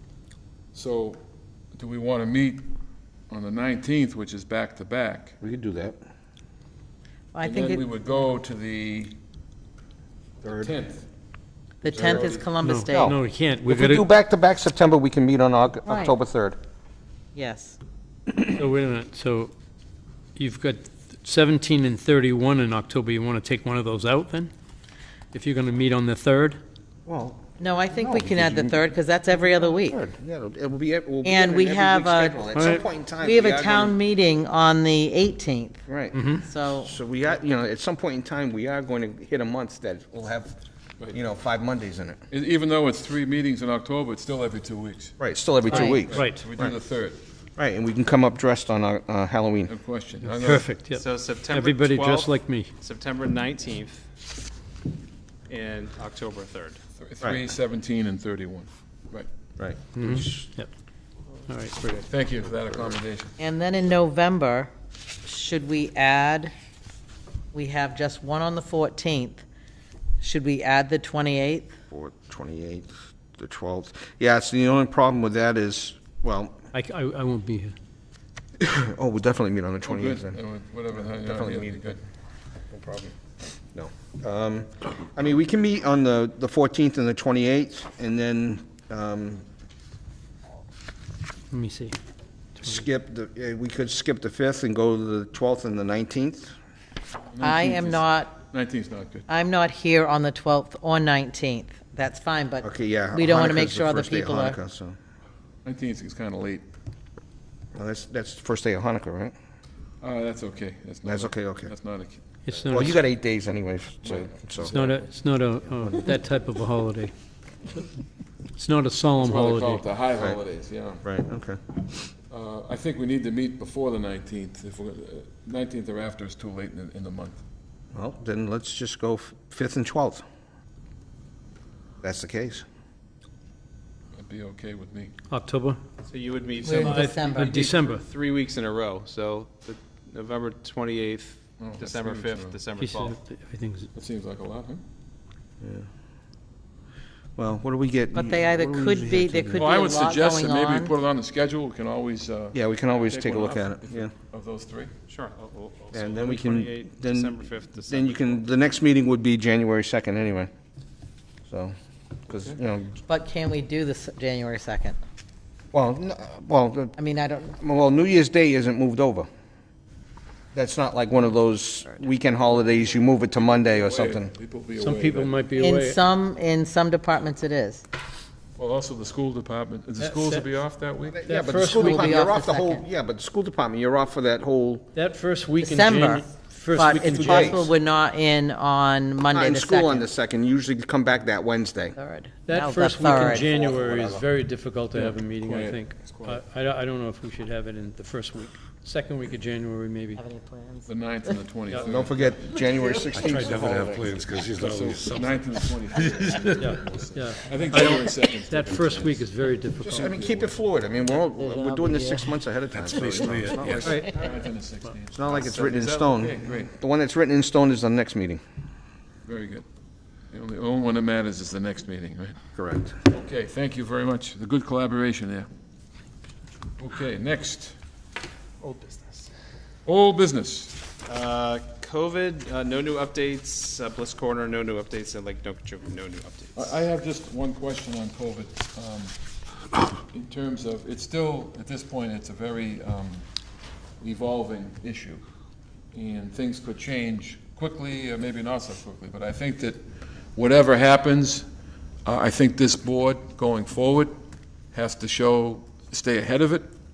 So do we want to meet on the 19th, which is back-to-back? We could do that. I And then we think would go to the 10th. the 10th is Columbus No. Day, No, we can't. We're If we do gonna, back-to-back September, we can meet on Oc- Right. October 3rd. yes. so oh, wait a minute. So you've got 17 and 31 in October. You want to take one of those out then? If you're going to meet on the 3rd? Well, No, I think No, we can because add the you- 3rd, because that's every other week. yeah, it'll- it will be, it will be. And in we every have week's a- schedule. At some Alright. point in time. We have a are town meeting on the 18th, gonna- Right. so, So we are, you know, at some point in time, we are going to hit a month that will have, you know, five Mondays in it. E- Even though it's three meetings in October, it's still every two weeks. Right, still every Right. two weeks. Right. So we do the 3rd, Right, and we can come up dressed on uh, uh, Halloween. no question. I'm gonna- Perfect, yep. So September Everybody dressed 12th, like me. September 19th and October 3rd. th- 3, 17, and 31. Right. Right. Yep. All right. Thank you for that accommodation. and then in November, should we add, we have just one on the 14th, should we add the 28th? Or 28th, the 12th. Yeah, it's the only problem with that is, well, I, c- I- I won't be here. oh, we'll definitely meet on the Oh, good. 28th then. Uh, Whatever. the hell, yeah, Definitely yeah, meet. good. No problem. No. Um, I mean, we can meet on the, the 14th and the 28th, and then um, Let me see. skip the, eh, we could skip the 5th and go to the 12th and the 19th. I 19th am is- not, 19th is not good. I'm not here on the 12th or 19th, that's fine, but Okay, yeah. we don't want to make Hanukkah's the sure other first day of people are, Hanukkah, so- 19th is kind of late. Well, that's, that's the first day of Hanukkah, right? Uh, that's okay. not That's a- okay, okay. That's not a, It's Well, not, you a- got eight days anyway, so. it's not a, it's not a, uh, that type of a holiday. It's not a solemn that's why they call it holiday. the high holidays, yeah. Right, okay. Uh, I think we need to meet before the 19th. If we're, uh, 19th or after is too late in, the- in the month. Well, then let's just go f- 5th and 12th. That's the case. It'd be okay with me. October? So you would meet. We're in so- I- December. uh, December. Three weeks in a row, so the November 28th, Oh, that's December three weeks in a 5th, row. December He said 12th. everything's- That seems like a lot, huh? Well, what do we get? but they either what do we could usually be, have to there do? could be a Well, I would lot suggest going that maybe we on. put it on the schedule. We can always, uh. Yeah, we can always take a one look at it, off if- yeah. Of those three. Sure. I'll- I'll- I'll- so And then we 28th, can, December then, 5th, then December. you can, the next meeting would be January 2nd anyway. So, because, you know, But can we do this January 2nd? well, n- well, the- I mean, I don't, well, New Year's Day isn't moved over. That's not like one of those weekend holidays, you move it to Monday or something. People will be Some away people then. might be in away. some, in some departments it is. Well, also the school department, is the That- schools will that- be off that week? Yeah, but the first school week- department, We'll be you're off off the the whole, second. yeah, but the school department, you're off for that whole, That first week in January. December, but it's January. possible we're not in on Monday in the school on the 2nd. 2nd, usually come back that Wednesday. Third. No, That the first week in third. January is very difficult to have a meeting, I quiet. think. I, I don't- I don't know if we should have it in the first week. Second week of January, maybe. Have any plans? The 9th and the 23rd. Don't forget, January 16th. I definitely have plans because he's not always So 9th and the 23rd. Yeah, yeah. I think January 2nd. 's That good. first week is very Just, I difficult. mean, keep it fluid. I mean, we're, all- we're doing this six months ahead of time. so it's not- basically it, it's not like- yes. Right. 9th and the 16th. It's not like it's written in Is that okay? stone. Great, The one that's written in stone is the next meeting. very good. The only, only one that matters is the next meeting, right? Correct. Okay, thank you very much. The good collaboration there. Okay, next, Old business. old business. Uh, COVID, uh, no new updates, uh, Bliss Corner, no new updates, and Lake Nokichoke, no new updates. I I have just one question on COVID. um, In terms of, it's still, at this point, it's a very um, evolving issue. And things could change quickly, or maybe not so quickly. But I think that whatever happens, uh, I think this board going forward has to show, stay ahead of it,